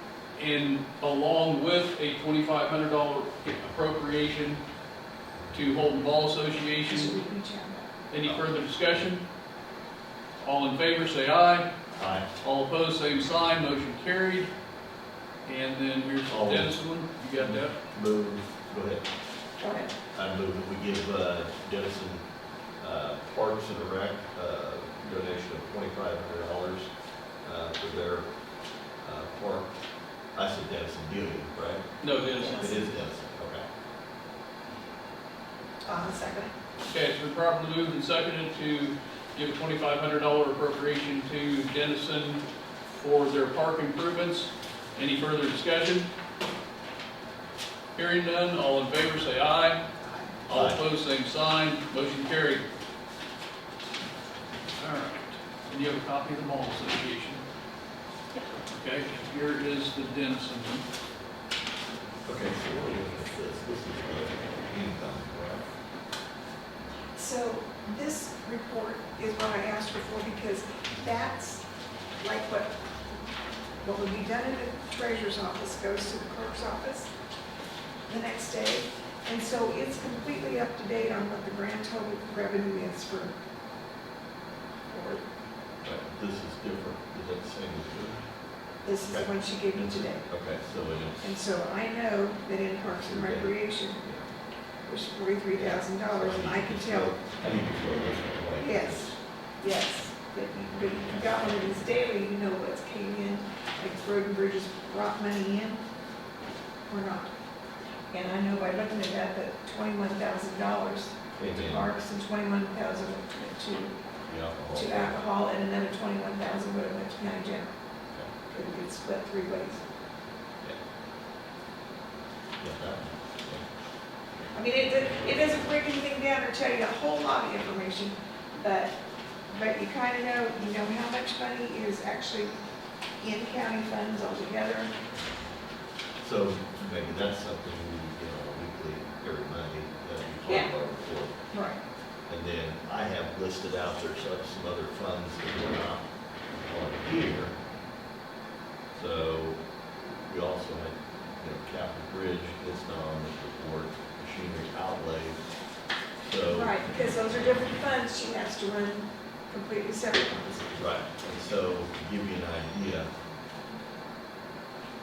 and along with a twenty-five hundred dollar appropriation to Holden Ball Association. Any further discussion? All in favor, say aye. Aye. All opposed, same sign, motion carried. And then here's the All- Dennis one, you got that? Move, go ahead. Go ahead. I move that we give uh, Dennison uh, Parks and Rec uh, donation of twenty-five hundred dollars for their uh, park. I said Dennison Dealey, right? No, Dennis. It is Dennison, okay. Uh, second. Okay, it's been properly moved and seconded to give a twenty-five hundred dollar appropriation to Dennison for their park improvements. Any further discussion? Hearing none, all in favor say aye. All Aye. opposed, same sign, motion carried. All right, and you have a copy of the mall association? Okay, here is the Dennison one. Okay, so what is this? This is the income, right? So this report is what I asked her for because that's like what, what would be done in the treasurer's office goes to the clerk's office the next day. And so it's completely up to date on what the grand total revenue is for, for, But This is different, is that the same as this is the one she yours? gave me today. Okay, so it And so I know that in Parks and Recreation, is. there's forty-three thousand dollars and I can tell I need to throw this away. Yes, yes, but you, but you got one of these daily, you know what's came in, like Road and Bridges brought money in or not. And I know by looking at that, that twenty-one thousand dollars to Amen. parks and twenty-one thousand to, The alcohol. to alcohol and another twenty-one thousand would have went to county general. It would get split three ways. Yeah, that one. Yeah. I mean, it, do- it doesn't break anything down or tell you a whole lot of information, but, but you kind of know, you know how much money is actually in county funds altogether. So maybe that's something we, you know, weekly, every Monday, that we Yeah. talk about before. Right. And then I have listed out there some, some other funds that were not on here. So we also had, you know, Capitol Bridge, it's not on this report, machinery outlay, so. Right, because those are different funds, she has to run completely separate ones. Right, and so to give you an idea.